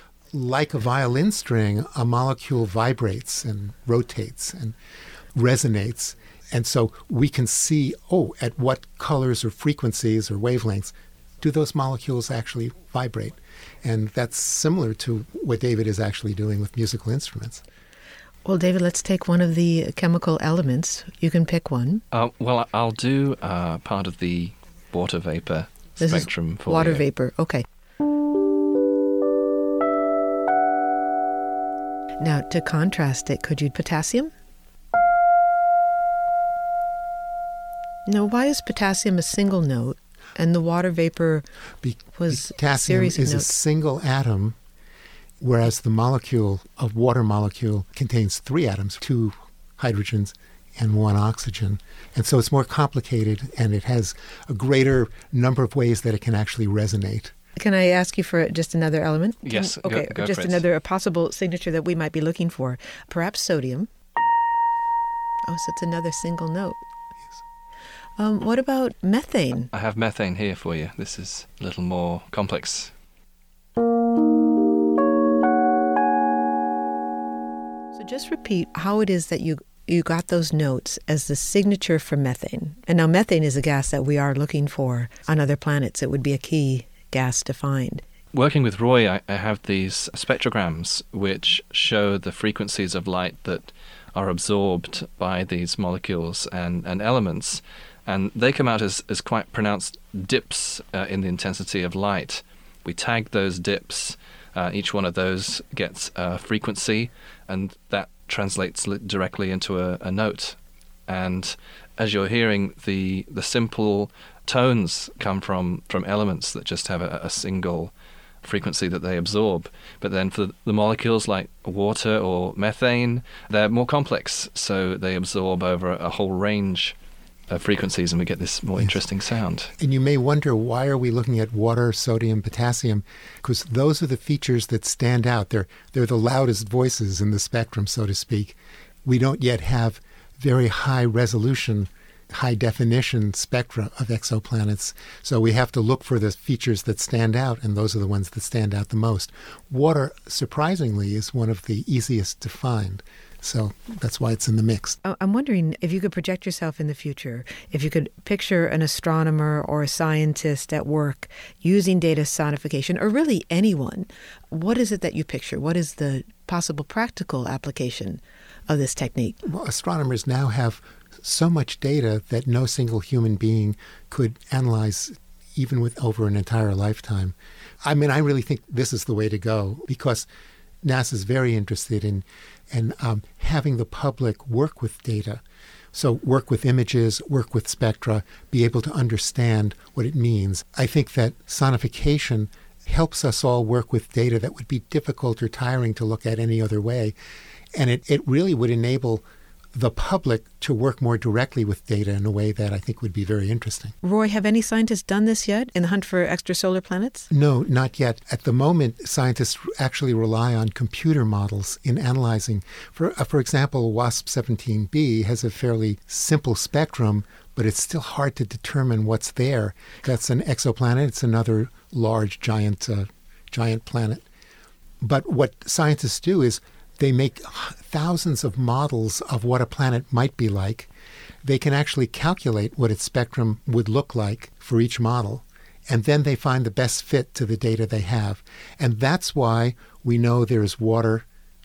like a violin string, a molecule vibrates and rotates and resonates. And so we can see, oh, at what colors or frequencies or wavelengths do those molecules actually vibrate? And that's similar to what David is actually doing with musical instruments. Well, David, let's take one of the chemical elements. You can pick one. Uh, well, I'll do uh, part of the water vapor this spectrum for water you. vapor. Okay. Now, to contrast it, could you potassium? Now, why is potassium a single note and the water vapor Be- was potassium is notes? a single atom, whereas the molecule of water molecule contains three atoms, two hydrogens and one oxygen. And so it's more complicated and it has a greater number of ways that it can actually resonate. Can I ask you for just another element? Yes. okay, go, go just another possible signature that we might be looking for. Perhaps sodium. Oh, so it's another single note. Um, what about methane? I have methane here for you. This is a little more complex. So just repeat how it is that you you got those notes as the signature for methane. And now methane is a gas that we are looking for on other planets. It would be a key gas to find. Working with Roy, I, I have these spectrograms which show the frequencies of light that are absorbed by these molecules and, and elements and they come out as, as quite pronounced dips uh, in the intensity of light. We tag those dips. Uh, each one of those gets a frequency, and that translates directly into a, a note. And as you're hearing, the the simple tones come from from elements that just have a, a single frequency that they absorb. But then for the molecules like water or methane, they're more complex, so they absorb over a whole range uh, frequencies and we get this more yes. interesting sound. And you may wonder why are we looking at water, sodium, potassium? Because those are the features that stand out. They're they're the loudest voices in the spectrum, so to speak. We don't yet have very high resolution, high definition spectra of exoplanets. So we have to look for the features that stand out, and those are the ones that stand out the most. Water, surprisingly, is one of the easiest to find. So that's why it's in the mix. Oh, I'm wondering if you could project yourself in the future, if you could picture an astronomer or a scientist at work using data sonification, or really anyone. What is it that you picture? What is the possible practical application of this technique? Well, astronomers now have so much data that no single human being could analyze even with over an entire lifetime. I mean, I really think this is the way to go because NASA is very interested in and um, having the public work with data. So, work with images, work with spectra, be able to understand what it means. I think that sonification helps us all work with data that would be difficult or tiring to look at any other way. And it, it really would enable the public to work more directly with data in a way that I think would be very interesting. Roy, have any scientists done this yet in the hunt for extrasolar planets? No, not yet. At the moment, scientists actually rely on computer models in analyzing. For, uh, for example, WASP 17b has a fairly simple spectrum, but it's still hard to determine what's there. That's an exoplanet, it's another large, giant, uh, giant planet. But what scientists do is they make thousands of models of what a planet might be like. They can actually calculate what its spectrum would look like for each model. And then they find the best fit to the data they have. And that's why we know there's water,